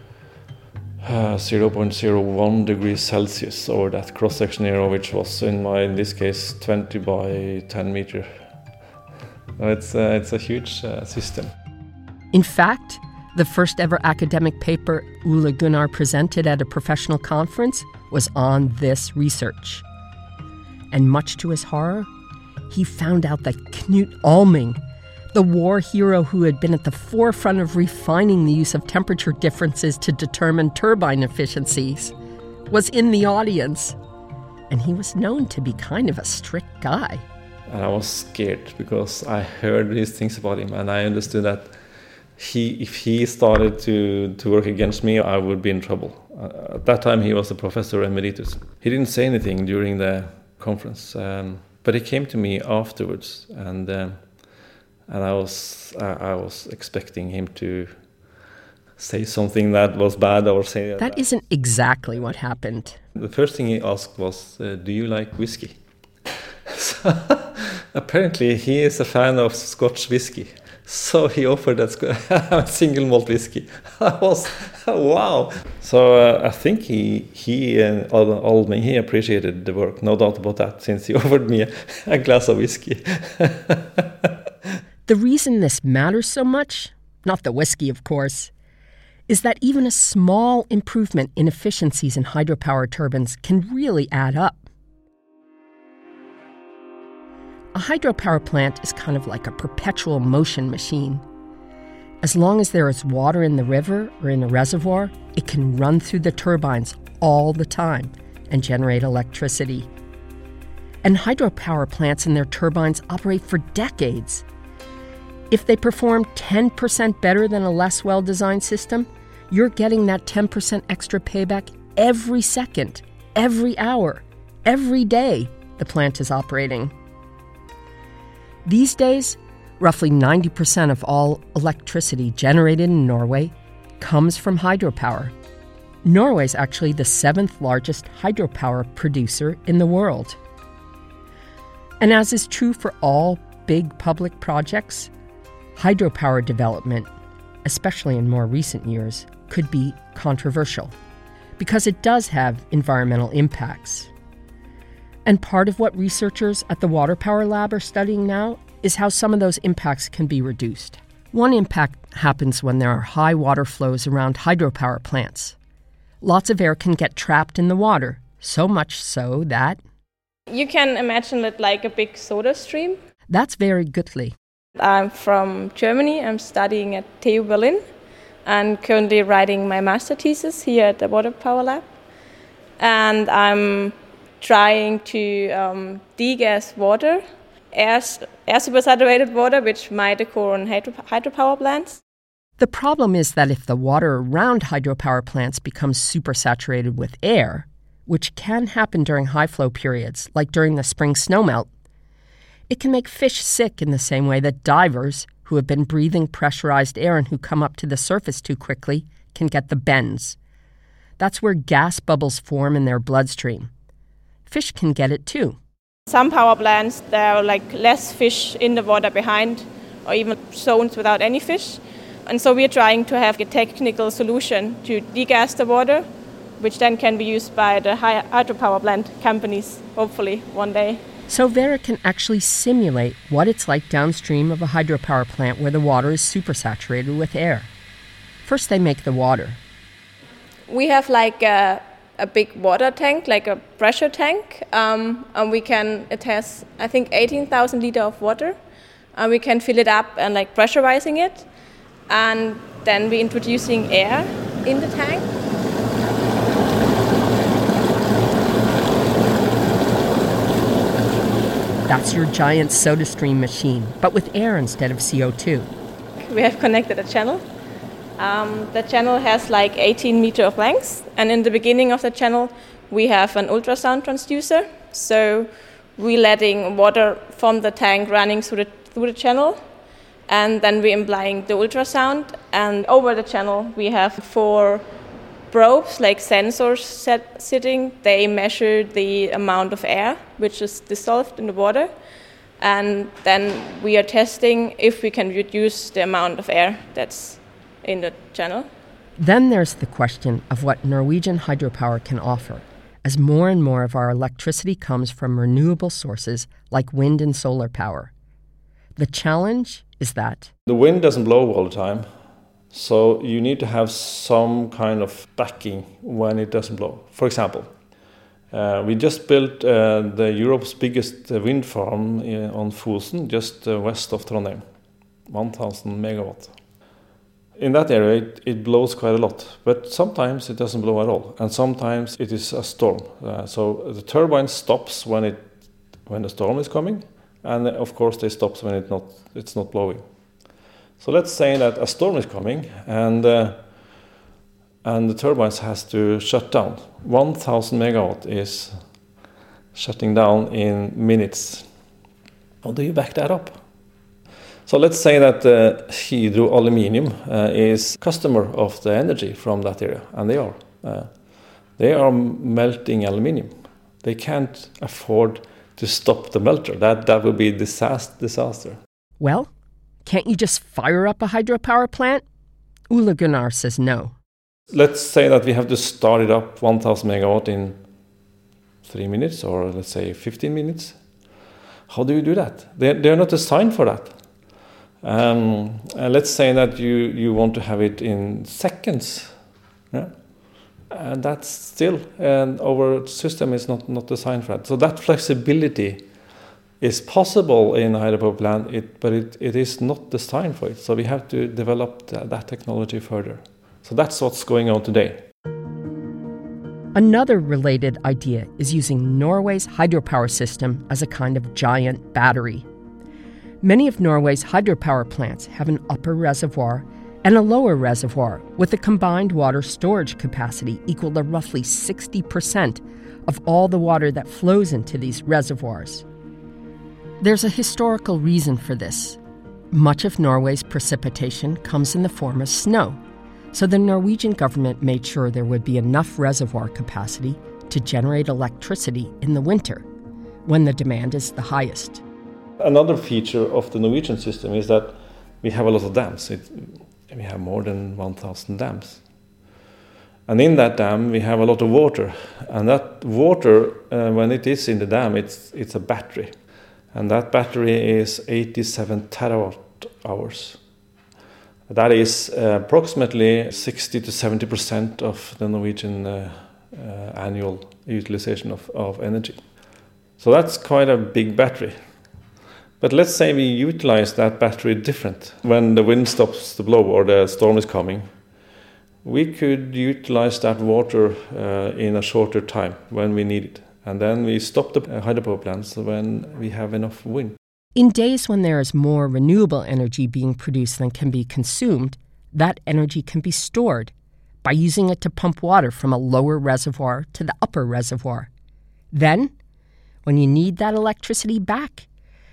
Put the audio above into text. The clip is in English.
uh, 0.01 degrees Celsius over that cross section area, which was in my in this case 20 by 10 meter. It's uh, it's a huge uh, system. In fact, the first ever academic paper Ole Gunnar presented at a professional conference was on this research. And much to his horror, he found out that Knut Alming the war hero who had been at the forefront of refining the use of temperature differences to determine turbine efficiencies, was in the audience. And he was known to be kind of a strict guy. And I was scared because I heard these things about him and I understood that he, if he started to, to work against me, I would be in trouble. Uh, at that time, he was a professor emeritus. He didn't say anything during the conference, um, but he came to me afterwards and um, and I was I, I was expecting him to say something that was bad or say that isn't exactly what happened. The first thing he asked was, uh, "Do you like whiskey?" so, apparently, he is a fan of Scotch whiskey. So he offered a single malt whiskey. I was wow. So uh, I think he he and uh, me he appreciated the work, no doubt about that, since he offered me a, a glass of whiskey. The reason this matters so much, not the whiskey, of course, is that even a small improvement in efficiencies in hydropower turbines can really add up. A hydropower plant is kind of like a perpetual motion machine. As long as there is water in the river or in a reservoir, it can run through the turbines all the time and generate electricity. And hydropower plants and their turbines operate for decades. If they perform 10% better than a less well designed system, you're getting that 10% extra payback every second, every hour, every day the plant is operating. These days, roughly 90% of all electricity generated in Norway comes from hydropower. Norway is actually the seventh largest hydropower producer in the world. And as is true for all big public projects, hydropower development, especially in more recent years, could be controversial because it does have environmental impacts. And part of what researchers at the Water Power Lab are studying now is how some of those impacts can be reduced. One impact happens when there are high water flows around hydropower plants. Lots of air can get trapped in the water, so much so that. You can imagine it like a big soda stream. That's Vera Gütle. I'm from Germany. I'm studying at TU Berlin and currently writing my master thesis here at the Water Power Lab. And I'm trying to um, degas water, air, air supersaturated water, which might occur on hydro, hydropower plants. The problem is that if the water around hydropower plants becomes supersaturated with air, which can happen during high flow periods, like during the spring snowmelt, it can make fish sick in the same way that divers who have been breathing pressurized air and who come up to the surface too quickly can get the bends. That's where gas bubbles form in their bloodstream. Fish can get it too. Some power plants, there are like less fish in the water behind, or even zones without any fish. And so we are trying to have a technical solution to degas the water, which then can be used by the hydropower plant companies, hopefully, one day. So Vera can actually simulate what it's like downstream of a hydropower plant where the water is supersaturated with air. First, they make the water. We have like a, a big water tank, like a pressure tank, um, and we can, it has, I think, 18,000 liter of water. And we can fill it up and like pressurizing it. And then we're introducing air in the tank That's your giant soda stream machine, but with air instead of CO2. We have connected a channel. Um, the channel has like 18 meter of length, and in the beginning of the channel, we have an ultrasound transducer. So we're letting water from the tank running through the, through the channel, and then we're implying the ultrasound. And over the channel, we have four probes, like sensors set, sitting, they measure the amount of air which is dissolved in the water. And then we are testing if we can reduce the amount of air that's in the channel. Then there's the question of what Norwegian hydropower can offer, as more and more of our electricity comes from renewable sources like wind and solar power. The challenge is that the wind doesn't blow all the time. So you need to have some kind of backing when it doesn't blow. For example, uh, we just built uh, the Europe's biggest wind farm in, on Fosen, just uh, west of Trondheim, 1000 megawatt. In that area, it, it, blows quite a lot, but sometimes it doesn't blow at all, and sometimes it is a storm. Uh, so the turbine stops when it when the storm is coming, and of course they stop when it not it's not blowing. So let's say that a storm is coming and uh, and the turbines has to shut down. 1000 megawatt is shutting down in minutes. How do you back that up? So let's say that uh, Hydro Aluminium uh, is customer of the energy from that area, and they are. Uh, they are melting aluminium. They can't afford to stop the melter. That that would be disaster. disaster. Well, Can't you just fire up a hydropower plant? Ole Gunnar says no. Let's say that we have to start it up 1000 megawatt in three minutes or let's say 15 minutes. How do you do that? They're, they're not designed for that. Um, let's say that you, you want to have it in seconds. Yeah? And that's still, and our system is not, not designed for that. So that flexibility is possible in hydropower plant, it, but it, it is not designed for it. So we have to develop that, that technology further. So that's what's going on today. Another related idea is using Norway's hydropower system as a kind of giant battery. Many of Norway's hydropower plants have an upper reservoir and a lower reservoir with a combined water storage capacity equal to roughly 60% of all the water that flows into these reservoirs. There's a historical reason for this. Much of Norway's precipitation comes in the form of snow. So the Norwegian government made sure there would be enough reservoir capacity to generate electricity in the winter, when the demand is the highest. Another feature of the Norwegian system is that we have a lot of dams. It, we have more than 1,000 dams. And in that dam, we have a lot of water. And that water, uh, when it is in the dam, it's, it's a battery. And that battery is 87 terawatt hours. That is uh, approximately 60 to 70 percent of the Norwegian uh, uh, annual utilization of, of energy. So that's quite a big battery. But let's say we utilize that battery different. When the wind stops to blow or the storm is coming, we could utilize that water uh, in a shorter time when we need it. And then we stop the hydropower plants when we have enough wind. In days when there is more renewable energy being produced than can be consumed, that energy can be stored by using it to pump water from a lower reservoir to the upper reservoir. Then, when you need that electricity back,